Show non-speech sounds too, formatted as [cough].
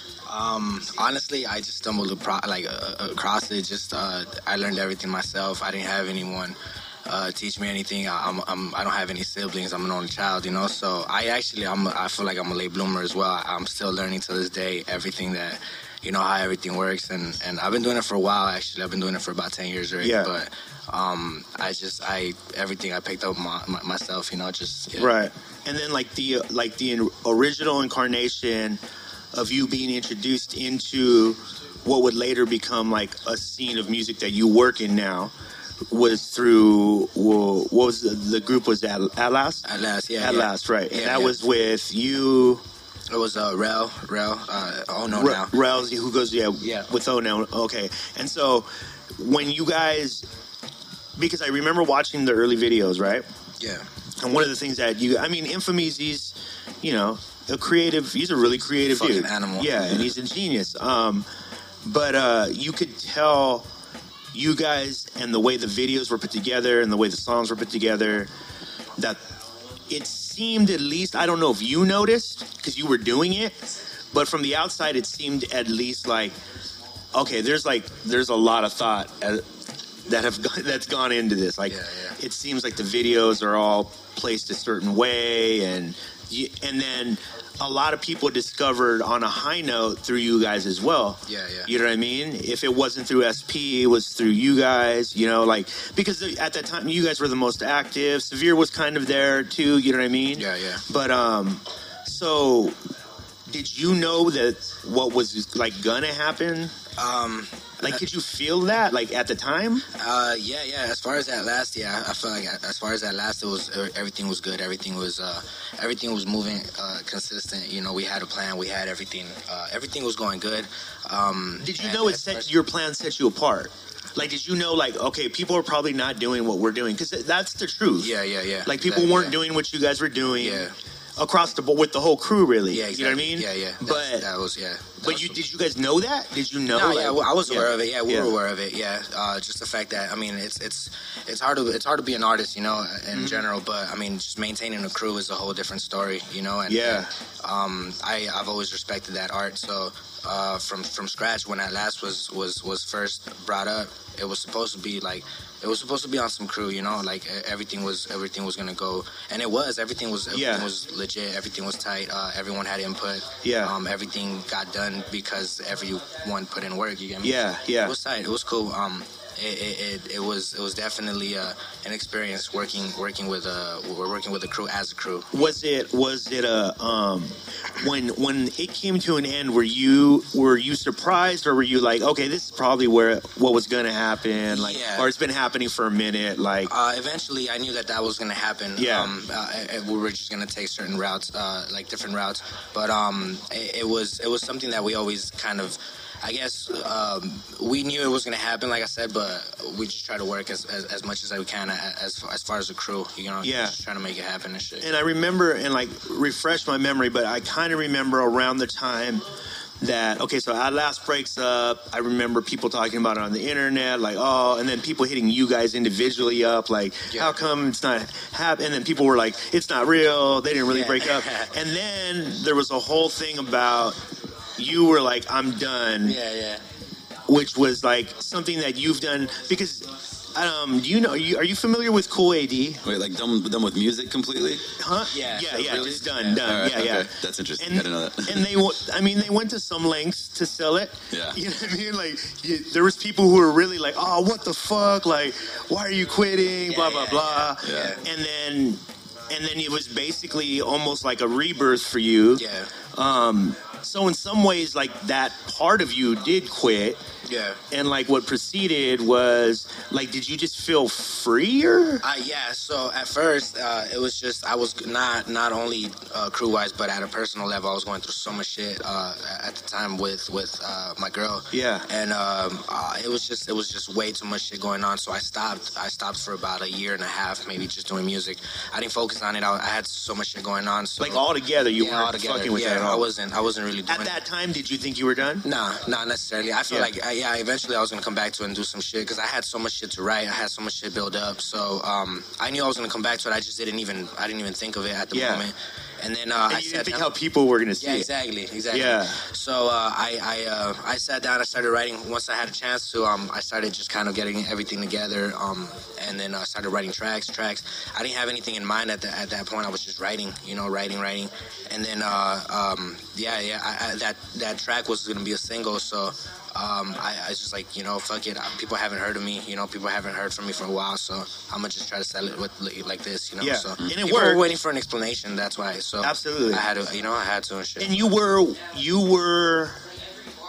Um, honestly, I just stumbled apro- like uh, across it. Just uh, I learned everything myself. I didn't have anyone uh, teach me anything. I, I'm, I'm I don't have any siblings. I'm an only child, you know. So I actually I'm I feel like I'm a late bloomer as well. I, I'm still learning to this day everything that you know how everything works, and and I've been doing it for a while. Actually, I've been doing it for about ten years already. Yeah. But um, I just I everything I picked up my, my, myself. You know, just yeah. Right. And then like the like the original incarnation of you being introduced into what would later become like a scene of music that you work in now was through well, what was the, the group was at last At last, yeah. at yeah. last right and that yeah. was with you It was uh, Rel, Rel. Uh, oh no, Re- now. Rels who goes yeah, Yeah. with Oh now okay and so when you guys because I remember watching the early videos right Yeah. And one of the things that you, I mean, Infamy's, you know, a creative, he's a really creative Fucking dude. animal. Yeah, and he's a genius. Um, but uh, you could tell you guys and the way the videos were put together and the way the songs were put together that it seemed at least, I don't know if you noticed because you were doing it, but from the outside, it seemed at least like, okay, there's like, there's a lot of thought. uh that have [laughs] gone, that's gone into this. Like, Yeah, yeah. it seems like the videos are all placed a certain way, and you, and then a lot of people discovered on a high note through you guys as well. Yeah, yeah. You know what I mean? If it wasn't through SP, it was through you guys. You know, like because at that time you guys were the most active. Severe was kind of there too. You know what I mean? Yeah, yeah. But um, so did you know that what was like gonna happen? Um, Like, did you feel that like at the time? Uh, yeah, yeah. As far as that last, yeah, I feel like as far as that last, it was everything was good. Everything was uh, everything was moving uh, consistent. You know, we had a plan. We had everything. Uh, everything was going good. Um, Did you know it set as- your plan set you apart? Like, did you know like okay, people are probably not doing what we're doing because that's the truth. Yeah, yeah, yeah. Like people That- weren't yeah. doing what you guys were doing. Yeah. Across the board with the whole crew, really. Yeah, exactly. You know what I mean? Yeah, yeah. That's- But that was yeah. But you did you guys know that? Did you know? No, like- yeah, well, I was aware of it. Yeah, we Yeah. were aware of it. Yeah, uh, just the fact that I mean, it's it's it's hard to it's hard to be an artist, you know, in Mm-hmm. general. But I mean, just maintaining a crew is a whole different story, you know. And Yeah. um, I I've always respected that art. So uh, from from scratch, when that last was was was first brought up, it was supposed to be like. It was supposed to be on some crew, you know, like everything was everything was gonna go, and it was. Everything was everything Yeah. was legit. Everything was tight. Uh, everyone had input. Yeah. Um, everything got done because everyone put in work. You get me? Yeah, yeah. It was tight. It was cool. Um, it, it, it, was it was definitely uh, an experience working working with uh we're working with a crew as a crew. Was it was it a um when when it came to an end? Were you were you surprised or were you like, okay, this is probably where what was going to happen? Like, Yeah. or it's been happening for a minute? Like, Uh, eventually, I knew that that was gonna happen. Yeah. Um, uh, we were just gonna take certain routes, uh, like different routes. But um, it, it was it was something that we always kind of. I guess um, we knew it was going to happen, like I said, but we just try to work as, as, as much as we can as as far as the crew, you know, Yeah. just trying to make it happen and shit. and I remember and like refresh my memory, but I kind of remember around the time that okay, so our last breaks up. I remember people talking about it on the internet, like oh, and then people hitting you guys individually up, like Yeah. how come it's not happening? And then people were like, it's not real. They didn't really Yeah. break up. [laughs] And then there was a whole thing about you were like, I'm done, yeah, yeah. which was like something that you've done because. Um, do you know? Are you, are you familiar with Kool A.D.? Wait, like done, done with music completely? Huh? Yeah. yeah, yeah. Really? Just done, Yeah. done. All right, yeah, yeah. That's interesting. And, I didn't know that. and they, I mean, they went to some lengths to sell it. Yeah. [laughs] You know what I mean? Like, you, there was people who were really like, "Oh, what the fuck? Like, why are you quitting?" Yeah, blah blah yeah, blah. yeah. And then, and then it was basically almost like a rebirth for you. Yeah, Um. So in some ways, like that part of you did quit, yeah. and like what preceded was like, did you just feel freer? Uh, yeah. So at first, uh, it was just I was not not only uh, crew wise, but at a personal level, I was going through so much shit uh, at the time with with uh, my girl. Yeah. And um, uh, it was just it was just way too much shit going on. So I stopped. I stopped for about a year and a half, maybe just doing music. I didn't focus on it. I, I had so much shit going on. So Like all together, you yeah, weren't fucking with yeah, that at all. I wasn't. I wasn't really doing At it. that time, did you think you were done? Nah, not necessarily. I feel Yeah. like, uh, yeah, eventually I was gonna come back to it and do some shit because I had so much shit to write. I had so much shit build up. So um, I knew I was gonna come back to it. I just didn't even, I didn't even think of it at the Yeah. moment. And then uh, And I didn't think down- how people were to see yeah, it. exactly, exactly. Yeah. So uh, I I, uh, I sat down. I started writing. Once I had a chance to, um, I started just kind of getting everything together. Um, and then I started writing tracks, tracks. I didn't have anything in mind at that at that point. I was just writing, you know, writing, writing. And then uh, um, yeah, yeah, I, I, that that track was gonna be a single. So. Um, I, I was just like, you know, fuck it. People haven't heard of me. You know, people haven't heard from me for a while. So I'm gonna just try to sell it with like this. You know. Yeah. So And it people were waiting for an explanation. That's why. So Absolutely. I had to, you know, I had to and shit. And you were you were